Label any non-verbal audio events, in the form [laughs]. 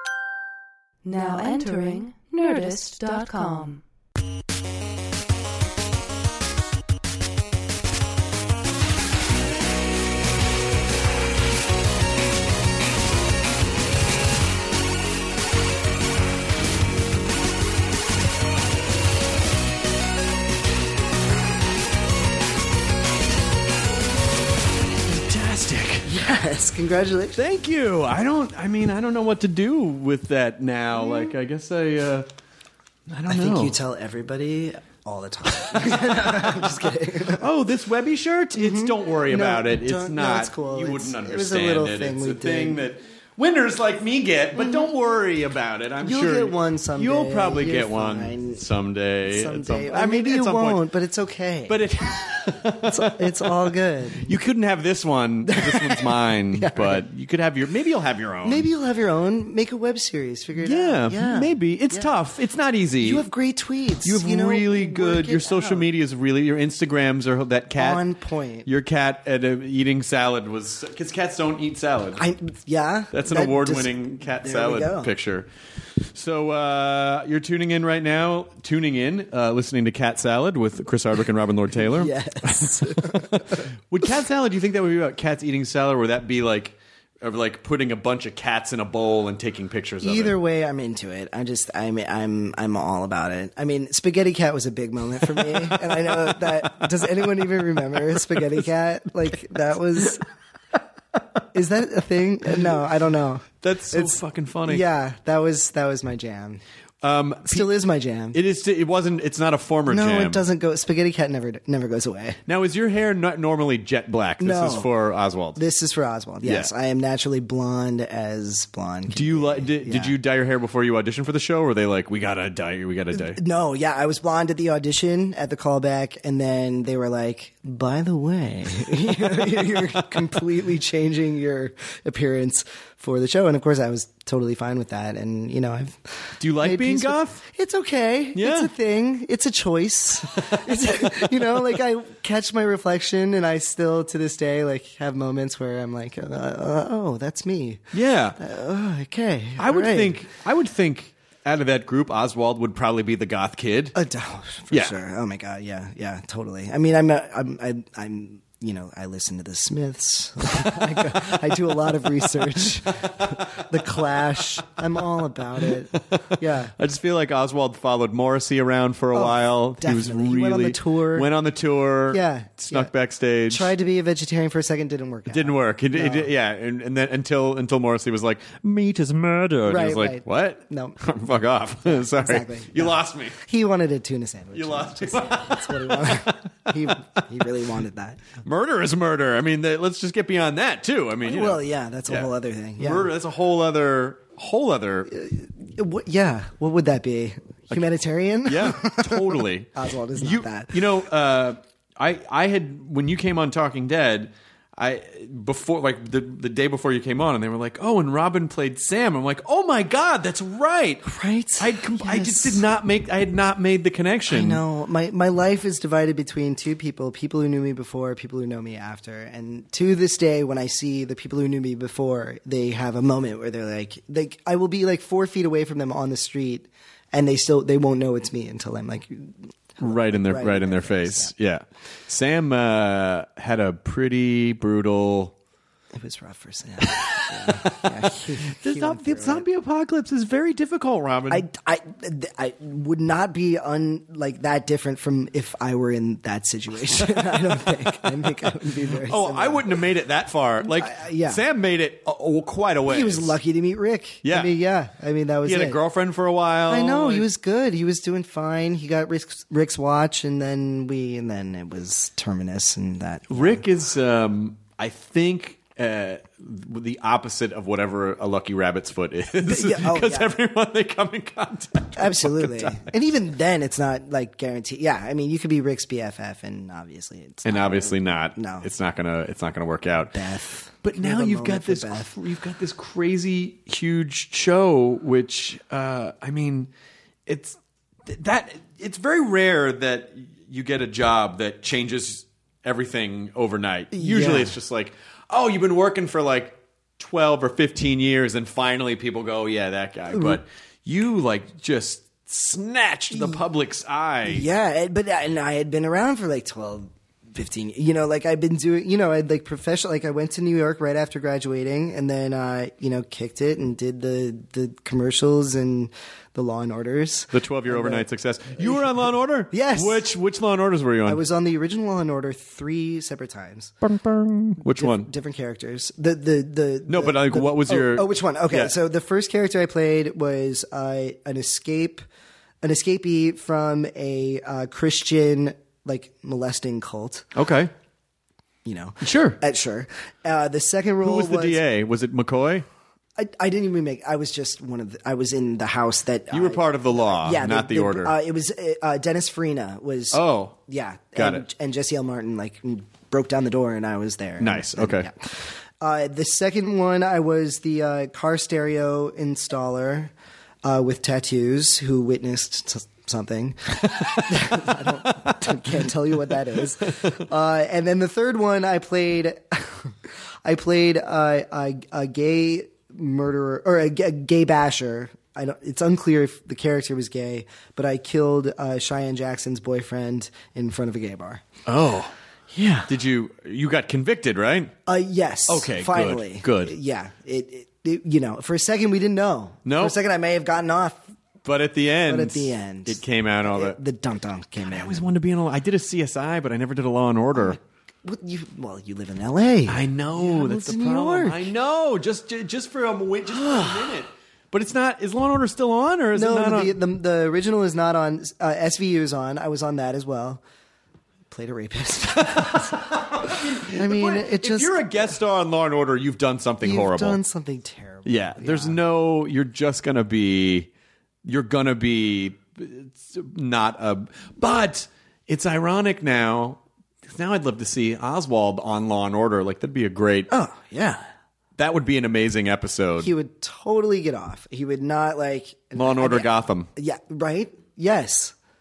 Now entering Nerdist.com. Fantastic. Yes, congratulations. Thank you. I don't, I mean, I don't know what to do with that now. Like, I guess I, uh, I don't I know. think you tell everybody all the [laughs] time. [laughs] I'm just kidding. oh, this Webby shirt? It's don't worry Mm-hmm. No, about it. It's don't- no, not. it's cool. You It's- wouldn't it understand was a little it. thing it's we a thing that did. Mm-hmm. winners like me get, but don't worry about it. I'm You'll sure get one someday. You'll probably You're get one fine. someday. at some- Someday, I Or mean, maybe at you some won't, point. but it's okay. But it, [laughs] it's all good. you couldn't have this one. 'cause This one's [laughs] mine. but you could have your. Maybe you'll have your own. Maybe you'll have your own. Make a web series. Figure it Yeah, out. Yeah, maybe it's Yeah. tough. It's not easy. You have great tweets. You have know, really work good. it Your social out. media is really. Your Instagrams are that cat On point. Your cat at a, eating salad was because cats don't eat salad. I, yeah, That's an That award-winning just- cat there salad we go. picture. So uh, you're tuning in right now. Tuning in, uh, listening to Cat Salad with Chris Hardwick and Robin Lord Taylor. [laughs] Yes. Would cat salad? Do you think that would be about cats eating salad? Or would that be like, of like putting a bunch of cats in a bowl and taking pictures? of Either it? way, I'm into it. I just, I'm, I'm, I'm all about it. I mean, Spaghetti Cat was a big moment for me, and I know that. Does anyone even remember Spaghetti Cat? Like that was. Is that a thing? No, I don't know. That's so It's- fucking funny. Yeah, that was that was my jam. Um, Still is my jam. it is. It wasn't. It's not a former. no, jam. it doesn't go. Spaghetti Cat never never goes away. Now, is your hair not normally jet black? This No. is for Oswald. This is for Oswald. Yes, Yeah. I am naturally blonde as blonde. do you like? Did, did you dye your hair before you auditioned for the show? Or were they like, we gotta dye? We gotta dye. No, yeah, I was blonde at the audition at the callback, and then they were like, "By the way, [laughs] you're completely changing your appearance for the show." And of course, I was totally fine with that. And you know, I've Do you like made being peace with- goth? it's okay. Yeah. it's a thing. It's a choice. [laughs] It's- you know, like I catch my reflection, and I still to this day like have moments where I'm like, uh, uh, "Oh, that's me." Yeah, Oh, okay, I would all right. think. I would think out of that group, Oswald would probably be the goth kid. A dollar for Yeah. sure. Oh my god, yeah, yeah, totally. I mean, I'm not, I'm, I'm, I'm, you know, I listen to the Smiths. [laughs] I, go, I do a lot of research. [laughs] the Clash. I'm all about it. Yeah. I just feel like Oswald followed Morrissey around for a while. He was Oh, really definitely. He went on the tour. Went on the tour. Yeah, snuck yeah. backstage. Tried to be a vegetarian for a second, didn't work. out. Didn't work. It, it- yeah, and, and then until until Morrissey was like, "Meat is murder," and he Right, was like, right. "What? No. [laughs] fuck off." Sorry, Exactly. you lost me. He wanted a tuna sandwich. You lost me. That's what he wanted. he he really wanted that. murder is murder. I mean, the, let's just get beyond that too. I mean, you Well, know. yeah, that's a whole other thing. Yeah. Murder. That's a whole other whole other. What, yeah. What would that be? Humanitarian? Yeah, [laughs] totally. Oswald is not you, that. You know, uh, I I had when you came on Talking Dead, I before like the the day before you came on, and they were like, "Oh, and Robin played Sam." I'm like, "Oh my god, that's right, Right? I com- I just Yes. did not make I had not made the connection. I know my my life is divided between two people: people who knew me before, people who know me after. And to this day, when I see the people who knew me before, they have a moment where they're like, like I will be like four feet away from them on the street, and they still they won't know it's me until I'm like, right in their right, Right in their face. Yeah, Sam uh, had a pretty brutal. it was rough [laughs] for Sam. Yeah. Yeah, he- he went through it. apocalypse is very difficult, Robin. I, I, I would not be un, like that different from if I were in that situation. [laughs] I don't think. I think I would be very. oh, similar. I wouldn't have made it that far. Like yeah. Sam made it uh, oh, quite a way. He was lucky to meet Rick. Yeah. I mean, yeah. I mean, that was He had it. a girlfriend for a while. I know Like- he was good. He was doing fine. He got Rick's, Rick's watch, and then we, and then it was terminus, and that. Rick is, um, I think, uh, the opposite of whatever a lucky rabbit's foot is. Because [laughs] Yeah, [laughs] oh, yeah. everyone they come in contact with. Absolutely, and even then, it's not like guaranteed. Yeah, I mean, you could be Rick's BFF, and obviously, it's And obviously not. No. it's not gonna. It's not gonna work out. Beth. But We have now a you've moment got for this. Beth. cr- You've got this crazy huge show, which uh, I mean, it's th- that it's very rare that you get a job that changes everything overnight. Usually, Yeah. it's just like, oh, you've been working for like twelve or fifteen years, and finally people go, oh, yeah, that guy. Mm-hmm. But you like just snatched the public's eye. Yeah, and- but uh, and I had been around for like 12, 15. You know, like I'd been doing, you know, I'd like professional. Like I went to New York right after graduating, and then uh, you know kicked it and did the the commercials and the Law and Orders. The twelve-year overnight success. You were on Law and Order. Yes. Which which Law and Orders were you on? I was on the original Law and Order three separate times, which one? different characters. The the the No, the- but, like, the- what was oh, your- oh which one? Okay, Yeah. so the first character I played was uh, an escape, an escapee from a uh, Christian like molesting cult. Okay. You know, Sure. At sure. Uh, the second role Who was the DA? Was it McCoy? I, I didn't even make. I was just one of. the I was in the house that You were I- part of the law, not the, order. Uh, it was uh, uh, Dennis Farina was. oh. yeah, Got and, it. And Jesse L. Martin like broke down the door, and I was there. Nice. And- Okay. yeah. Uh, the second one, I was the uh, car stereo installer uh, with tattoos who witnessed s- something. [laughs] I don't, can't tell you what that is. Uh, and then the third one, I played, [laughs] I played uh, a, a gay murderer or a, g- a gay basher. I don't, it's unclear if the character was gay, but I killed uh, Cheyenne Jackson's boyfriend in front of a gay bar. Oh. Yeah. Did you you got convicted, right? Uh, yes. Okay, good, Finally. good. Yeah. It, it, it- you know, for a second we didn't know. No. For a second I may have gotten off. But at the end But at the end, it came out all that. The dum dum came in. I always wanted to be in a I did a CSI, but I never did a Law and Order. well, you, well, you live in L.A. I know, that's the it's New problem. York. I know. Just ju- just for a wi- just for [sighs] a minute. But it's not is Law and Order still on or is it not no, on? the, the the original is not on. Uh, SVU is on. I was on that as well. Played [laughs] a rapist. I mean, But it if just you're a guest star on Law and Order, you've done something you've horrible. done something terrible. Yeah, there's no. You're just gonna be. You're gonna be it's not a. But it's ironic now. 'cause Now I'd love to see Oswald on Law and Order. Like that'd be a great. Oh yeah. That would be an amazing episode. He would totally get off. He would not like Law and Order I- Gotham. Yeah, right? Yes.